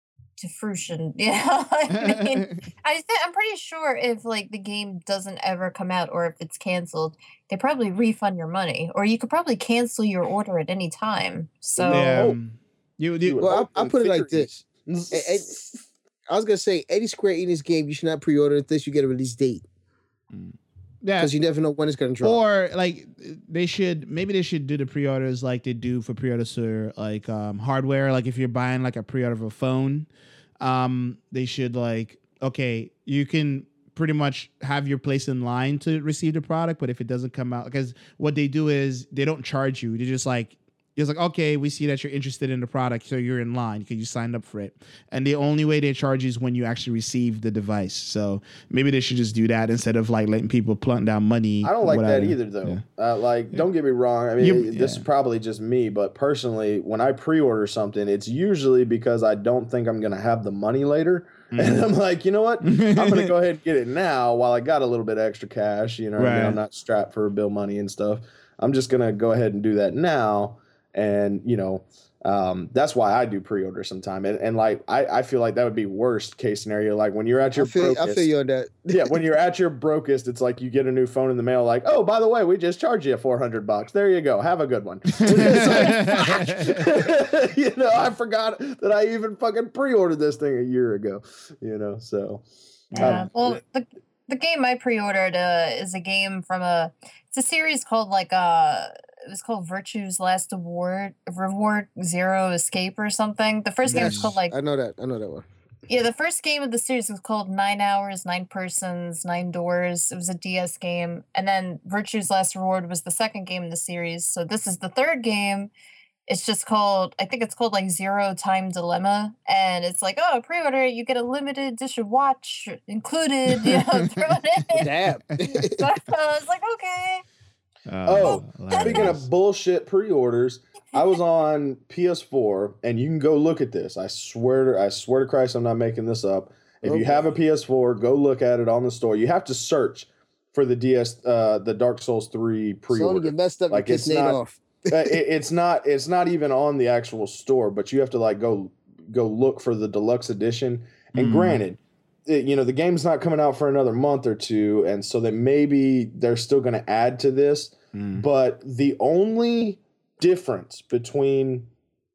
to fruition, you know, I mean. I th- I'm pretty sure if like the game doesn't ever come out or if it's canceled, they probably refund your money, or you could probably cancel your order at any time. So yeah, um, you, You you would Well, I'll- I'll put it like theories. I was gonna say any Square Enix game you should not pre-order this. you get a release date yeah. because you never know when it's gonna drop. Or like they should maybe they should do the pre-orders like they do for pre-orders for like um, hardware. Like if you're buying like a pre-order of a phone, um, they should like okay, you can pretty much have your place in line to receive the product, but if it doesn't come out, because what they do is they don't charge you. They just like it's like okay, we see that you're interested in the product, so you're in line because you signed up for it. And the only way they charge you is when you actually receive the device. So maybe they should just do that instead of like letting people plunk down money. I don't like that either, though. Yeah. Uh, like, don't get me wrong. I mean, You- this is probably just me, but personally, when I pre-order something, it's usually because I don't think I'm gonna have the money later, Mm. and I'm like, you know what? I'm gonna go ahead and get it now while I got a little bit of extra cash. You know, what I mean? I'm not strapped for bill money and stuff. I'm just gonna go ahead and do that now, and you know. Um, that's why I do pre-order sometime, and, and like I, I feel like that would be worst case scenario. Like when you're at I your feel, I brokest- feel you on that. yeah, when you're at your brokest, it's like you get a new phone in the mail, like, oh, by the way, we just charged you four hundred bucks. There you go. Have a good one. Like, you know, I forgot that I even fucking pre-ordered this thing a year ago. You know, so Yeah. Um, well, the the game I pre-ordered uh, is a game from a it's a series called like uh it was called Virtue's Last Award Reward Zero Escape or something. The first game was called like I know that. I know that one. yeah, the first game of the series was called Nine Hours, Nine Persons, Nine Doors. It was a DS game, and then Virtue's Last Reward was the second game in the series. So this is the third game. It's just called, I think it's called like Zero Time Dilemma, and it's like, oh, pre-order, it, you get a limited edition watch included. You know, throw it in. Damn. So I was like, okay. Oh, hilarious. speaking of bullshit pre-orders, I was on PS4, and you can go look at this. I swear, to, I swear to Christ, I'm not making this up. If you have a PS4, go look at it on the store. You have to search for the DS, uh, the Dark Souls 3 pre-order. get messed up. Like, Like it's it's not- off. Uh, it, it's not it's not even on the actual store but you have to like go go look for the deluxe edition and Mm. granted it- you know the game's not coming out for another month or two and so that maybe they're still going to add to this Mm. but the only difference between